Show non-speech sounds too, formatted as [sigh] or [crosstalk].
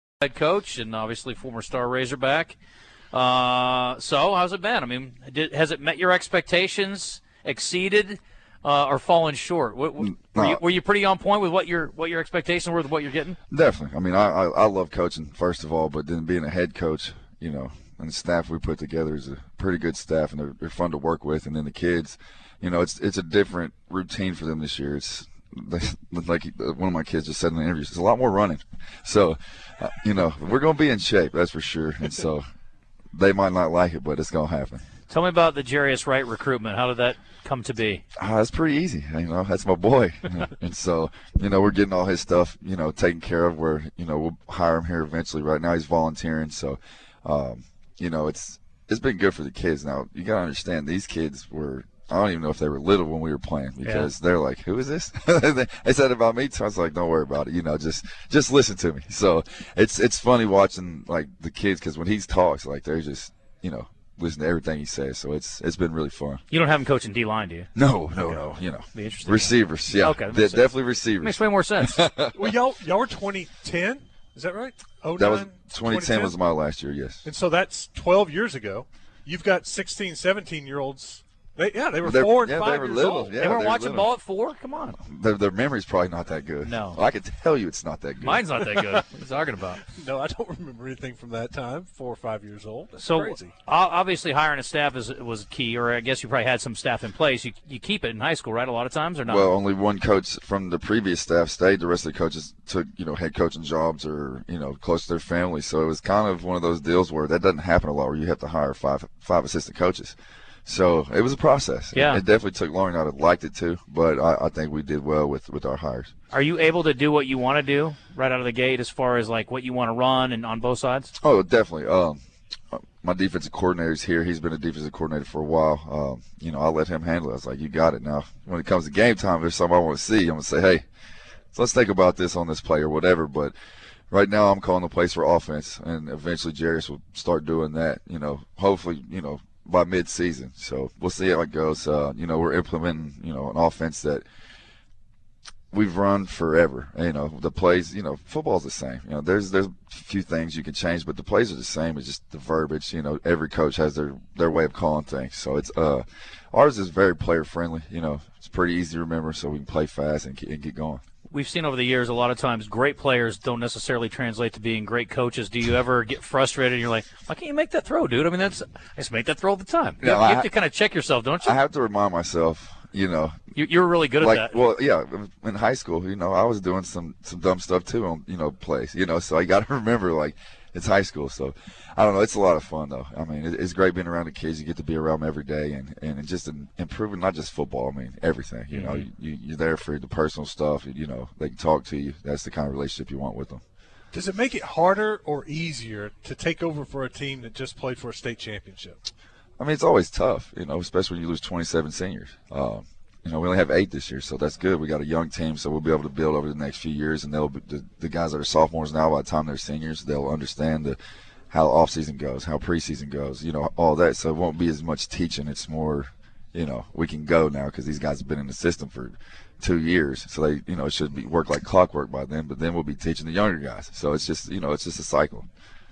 Head coach and obviously former star Razorback. Uh, so, how's it been? I mean, did, has it met your expectations, exceeded, uh, or fallen short? What, were, you, were you pretty on point with what your what your expectations were with what you're getting? Definitely. I mean, I, I, I love coaching first of all, but then being a head coach, you know, and the staff we put together is a pretty good staff, and they're, they're fun to work with. And then the kids, you know, it's it's a different routine for them this year. It's [laughs] like one of my kids just said in the interview, it's a lot more running. So, uh, you know, we're going to be in shape, that's for sure. And so they might not like it, but it's going to happen. Tell me about the Jarius Wright recruitment. How did that come to be? Uh, that's pretty easy. You know, that's my boy. [laughs] and so, you know, we're getting all his stuff, you know, taken care of where, you know, we'll hire him here eventually. Right now he's volunteering. So, um, you know, it's it's been good for the kids. Now you got to understand these kids were. I don't even know if they were little when we were playing because yeah. they're like, "Who is this?" [laughs] they said about me, so I was like, "Don't worry about it. You know, just just listen to me." So it's it's funny watching like the kids because when he talks, like they're just you know listen to everything he says. So it's it's been really fun. You don't have him coaching D line, do you? No, no, okay. no. You know, Be interesting. receivers. Yeah, okay, definitely receivers. Makes way more sense. [laughs] well, y'all y'all were 2010. Is that right? Oh, that was 2010 was my last year. Yes. And so that's 12 years ago. You've got 16, 17 year olds they, yeah, they were They're, four and yeah, five they were years little. old. Yeah, they weren't they watching little. ball at four. Come on. Their, their memory's probably not that good. No, well, I can tell you it's not that good. Mine's not that good. [laughs] what are you talking about? No, I don't remember anything from that time. Four or five years old. That's so crazy. obviously, hiring a staff is was key, or I guess you probably had some staff in place. You you keep it in high school, right? A lot of times, or not? Well, only one coach from the previous staff stayed. The rest of the coaches took you know head coaching jobs or you know close to their family. So it was kind of one of those deals where that doesn't happen a lot, where you have to hire five five assistant coaches. So it was a process. Yeah. It definitely took longer than I'd have liked it to, but I, I, think we did well with, with our hires. Are you able to do what you want to do right out of the gate as far as like what you want to run and on both sides? Oh, definitely. Um, my defensive coordinator is here. He's been a defensive coordinator for a while. Um, you know, I'll let him handle it. I was like, you got it now. When it comes to game time, there's something I want to see. I'm going to say, hey, so let's think about this on this play or whatever. But right now, I'm calling the plays for offense, and eventually Jarius will start doing that. You know, hopefully, you know, by mid-season. So we'll see how it goes. Uh, you know, we're implementing you know an offense that we've run forever. You know, the plays. You know, football's the same. You know, there's there's a few things you can change, but the plays are the same. It's just the verbiage. You know, every coach has their their way of calling things. So it's uh, ours is very player friendly. You know, it's pretty easy to remember, so we can play fast and, and get going we've seen over the years a lot of times great players don't necessarily translate to being great coaches. Do you ever get frustrated and you're like, why can't you make that throw, dude? I mean, that's I just make that throw all the time. You, you have I, to kind of check yourself, don't you? I have to remind myself, you know. You, you're really good like, at that. Well, yeah, in high school, you know, I was doing some some dumb stuff too on you know plays, you know. So I got to [laughs] remember like it's high school, so I don't know. It's a lot of fun though. I mean, it's great being around the kids. You get to be around them every day, and and just improving not just football. I mean, everything. You mm-hmm. know, you, you're there for the personal stuff. You know, they can talk to you. That's the kind of relationship you want with them. Does it make it harder or easier to take over for a team that just played for a state championship? I mean, it's always tough, you know, especially when you lose 27 seniors. Um, you know, we only have eight this year, so that's good. We got a young team, so we'll be able to build over the next few years. And they'll be, the, the guys that are sophomores now, by the time they're seniors, they'll understand the how off season goes, how preseason goes, you know, all that. So it won't be as much teaching. It's more, you know, we can go now because these guys have been in the system for two years. So they, you know, it should be work like clockwork by then. But then we'll be teaching the younger guys. So it's just, you know, it's just a cycle.